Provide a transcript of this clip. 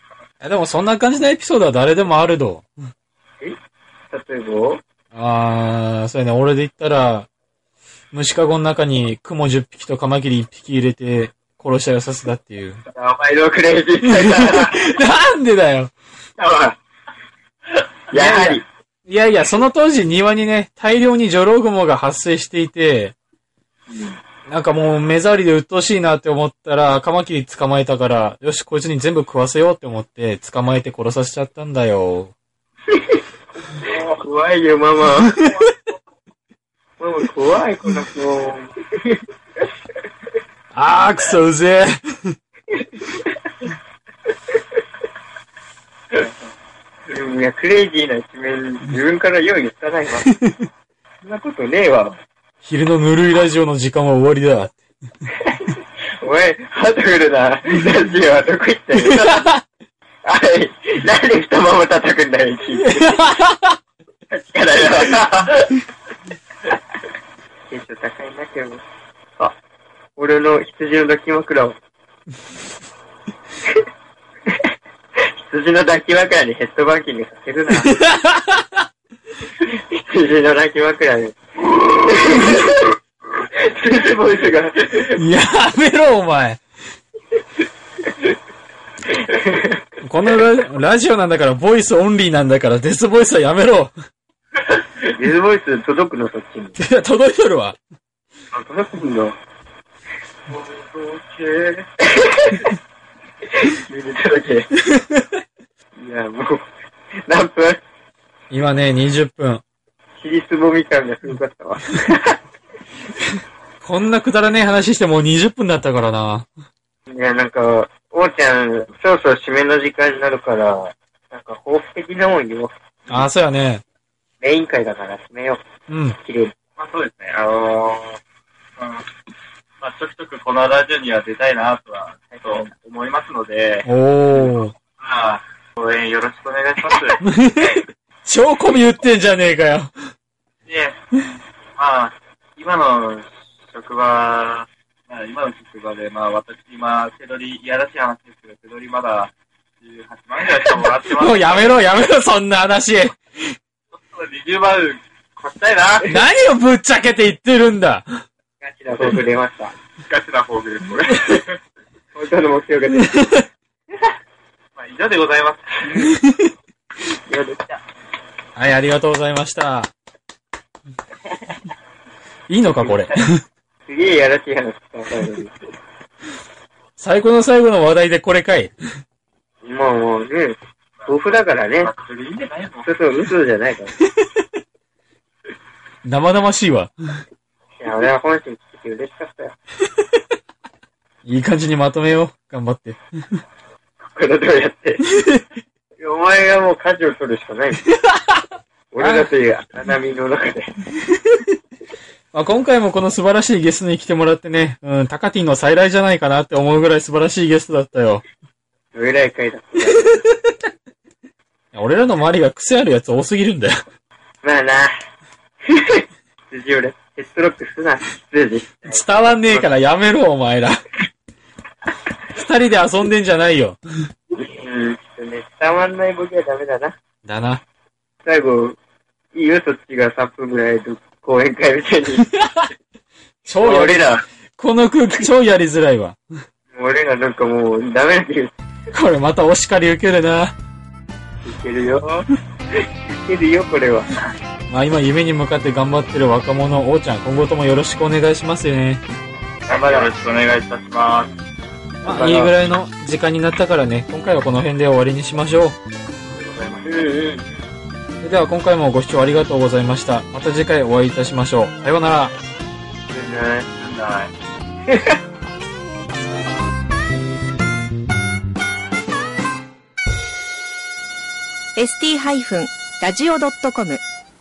えでもそんな感じのエピソードは誰でもあるど。例えば、あー、そうやね、俺で言ったら、虫かごの中にクモ10匹とカマキリ1匹入れて殺し合いをさせたっていう。お前のクレイジ ーさなんでだよだわ。やはり、いやいや、その当時庭にね、大量にジョログモが発生していて、なんかもう目障りで鬱陶しいなって思ったら、カマキリ捕まえたから、よし、こいつに全部食わせようって思って、捕まえて殺させちゃったんだよ。怖いよ、ママ。ママ怖い、この子。あー、くそうぜでもいや、クレイジーな一面、自分から用意したないわ。そんなことねえわ。昼のぬるいラジオの時間は終わりだ。お前、ハートフルなラジオはどこ行ったよ。あい、なんで太もも叩くんだよ、いちいち。からよ。テンション高いな、今日も。あ、俺の羊の抱き枕を。 羊の抱き枕にヘッドバンキングさせるな。羊の抱き枕に。 スーツボイスが。やめろ、お前。このララジオなんだから、ボイスオンリーなんだから、デスボイスはやめろ。デズボイス届くの、そっちに。いや届いとるわ。届くの。急に届け。いや、もう、何分今ね、20分。尻すぼみ感がすごかったわ。こんなくだらねえ話してもう20分だったからな。いや、なんか、おうちゃん、そろそろ締めの時間になるから、なんか、抱負的なもん言おう。ああ、そうやね。メイン会だから締めようん。う。綺麗に。まあそうですね、あのー、うん、まあちょくちょくこのラジオには出たいなとは、えっと、思いますので、おー。まあ、応援よろしくお願いします。超コミ言ってんじゃねえかよ。で、まあ、今の職場、まあ、今の職場で、まあ、私、今、手取り、いやらしい話ですけど、手取りまだ18万ぐらいしかもらってます。もうやめろ、やめろ、そんな話。 20万、こしたいな。何をぶっちゃけて言ってるんだ。ガチな抱負出ました。ガチな方法です、これ。 本当の目標が出た。まあ、以上でございます。いや、できた。はい、ありがとうございました。いいのか、これ。すげえやらしい話したのに。最後の最後の話題でこれかい。もうもうね、豆腐だからね。そうそう、嘘じゃないから。い生々しいわ。や、俺は本心聞けて嬉しかったよ。いい感じにまとめよう。頑張って。これどうや って。いやお前がもう舵を取るしか ない。俺だって荒波の中で。まあ、今回もこの素晴らしいゲストに来てもらってね、うん、タカティンの再来じゃないかなって思うぐらい素晴らしいゲストだったよ。どえらい回だった。俺らの周りが癖あるやつ多すぎるんだよ。 まあな。 辻俺、ヘッドロックす な。失礼です。伝わんねえからやめろ、お前ら。 二人で遊んでんじゃないよ。うん、ちょっとね、伝わんないボケはダメだな。だな。最後、いいよ、そっちが3分ぐらいの講演会みたいに。超やり、 俺ら、この空気超やりづらいわ。俺らなんかもうダメだけど、いこれまたお叱り受けるな。ける よ。いけるよ、これは。まあ今夢に向かって頑張ってる若者、おうちゃん、今後ともよろしくお願いしますよね。頑張れ。よろしくお願いいたします。まあいいぐらいの時間になったからね、今回はこの辺で終わりにしましょう。うんうん。それでは今回もご視聴ありがとうございました。また次回お会いいたしましょう。さようなら。全然、全然。 ST-radio.com